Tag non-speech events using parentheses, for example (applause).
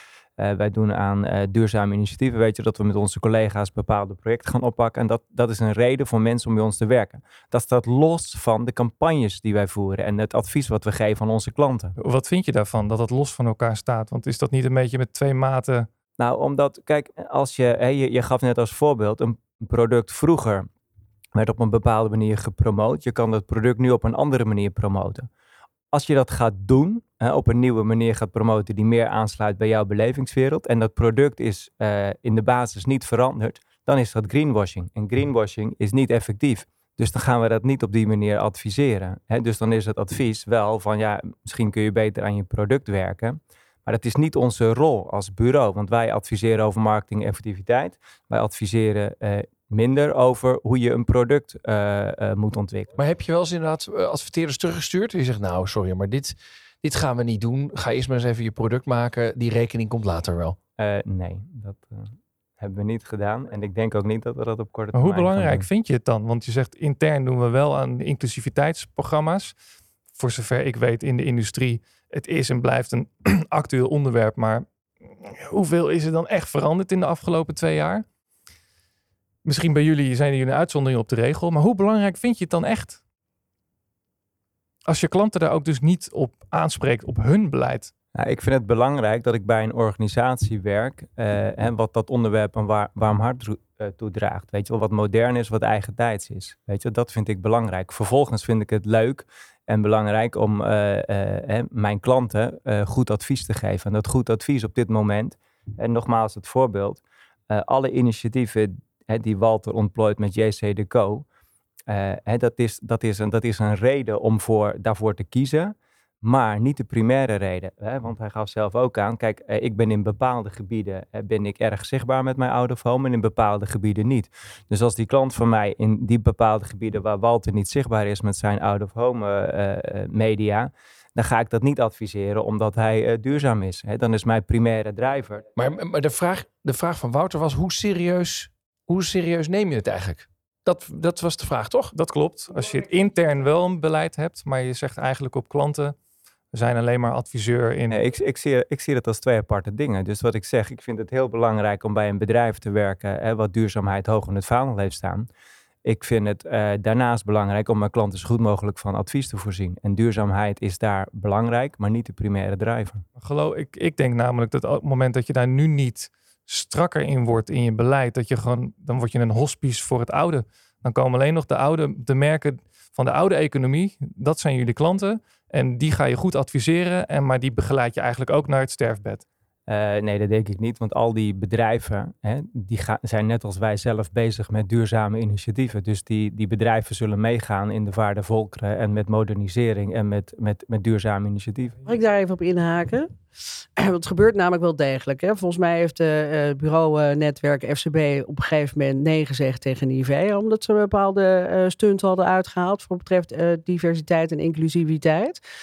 Eh, wij doen aan uh, duurzame initiatieven. Weet je dat we met onze collega's bepaalde projecten gaan oppakken. En dat, dat is een reden voor mensen om bij ons te werken. Dat staat los van de campagnes die wij voeren en het advies wat we geven aan onze klanten. Wat vind je daarvan dat het los van elkaar staat? Want is dat niet een beetje met twee maten? Nou, omdat, kijk, als je, hè, je, je gaf net als voorbeeld een product vroeger werd op een bepaalde manier gepromoot. Je kan dat product nu op een andere manier promoten. Als je dat gaat doen, hè, op een nieuwe manier gaat promoten die meer aansluit bij jouw belevingswereld en dat product is uh, in de basis niet veranderd, dan is dat greenwashing. En greenwashing is niet effectief. Dus dan gaan we dat niet op die manier adviseren. Hè? Dus dan is het advies wel van ja, misschien kun je beter aan je product werken. Maar dat is niet onze rol als bureau, want wij adviseren over marketing effectiviteit. Wij adviseren uh, minder over hoe je een product uh, uh, moet ontwikkelen. Maar heb je wel eens inderdaad adverteerders teruggestuurd? Die zegt nou sorry, maar dit, dit gaan we niet doen. Ga eerst maar eens even je product maken. Die rekening komt later wel. nee, dat hebben we niet gedaan. En ik denk ook niet dat we dat op korte termijn Maar hoe belangrijk vind je het dan? Want je zegt intern doen we wel aan inclusiviteitsprogramma's. Voor zover ik weet in de industrie. Het is en blijft een (clears throat) actueel onderwerp. Maar hoeveel is er dan echt veranderd in de afgelopen twee jaar? Misschien bij jullie zijn jullie een uitzondering op de regel. Maar hoe belangrijk vind je het dan echt? Als je klanten daar ook dus niet op aanspreekt, op hun beleid. Nou, ik vind het belangrijk dat ik bij een organisatie werk uh, en wat dat onderwerp een waar, warm hart uh, toedraagt. Weet je wel, wat modern is, wat eigen tijds is. Weet je, dat vind ik belangrijk. Vervolgens vind ik het leuk en belangrijk om uh, mijn klanten goed advies te geven. En dat goed advies op dit moment, en nogmaals het voorbeeld, alle initiatieven die Walter ontplooit met JC Deco, dat, is, dat, is een, dat is een reden om voor, daarvoor te kiezen. Maar niet de primaire reden, hè? want hij gaf zelf ook aan, kijk, eh, ik ben in bepaalde gebieden eh, ben ik erg zichtbaar met mijn oude home en in bepaalde gebieden niet. Dus als die klant van mij in die bepaalde gebieden waar Walter niet zichtbaar is met zijn out of home eh, media, dan ga ik dat niet adviseren omdat hij duurzaam is. Hè? Dan is mijn primaire drijver. Maar, maar de, vraag, de vraag van Wouter was, hoe serieus, hoe serieus neem je het eigenlijk? Dat, dat was de vraag, toch? Dat klopt. Als je het intern wel een beleid hebt, maar je zegt eigenlijk op klanten we zijn alleen maar adviseur in. Nee, ik, ik, zie, ik zie dat als twee aparte dingen. Dus wat ik zeg, ik vind het heel belangrijk om bij een bedrijf te werken hè, wat duurzaamheid hoog in het vaandel heeft staan. Ik vind het uh, daarnaast belangrijk om mijn klanten zo goed mogelijk van advies te voorzien. En duurzaamheid is daar belangrijk, maar niet de primaire drijver. Geloof ik, ik denk namelijk dat op het moment dat je daar nu niet strakker in wordt in je beleid, dat je gewoon, dan word je een hospice voor het oude. Dan komen alleen nog de oude, de merken van de oude economie. Dat zijn jullie klanten. En die ga je goed adviseren, en, maar die begeleid je eigenlijk ook naar het sterfbed. Uh, nee, dat denk ik niet, want al die bedrijven hè, die zijn net als wij zelf bezig met duurzame initiatieven. Dus die, die bedrijven zullen meegaan in de vaarde volkeren en met modernisering en met, met, met duurzame initiatieven. Mag ik daar even op inhaken? Want het gebeurt namelijk wel degelijk. Hè? Volgens mij heeft het uh, bureau-netwerk FCB op een gegeven moment nee gezegd tegen IV, omdat ze een bepaalde uh, stunt hadden uitgehaald voor betreft uh, diversiteit en inclusiviteit.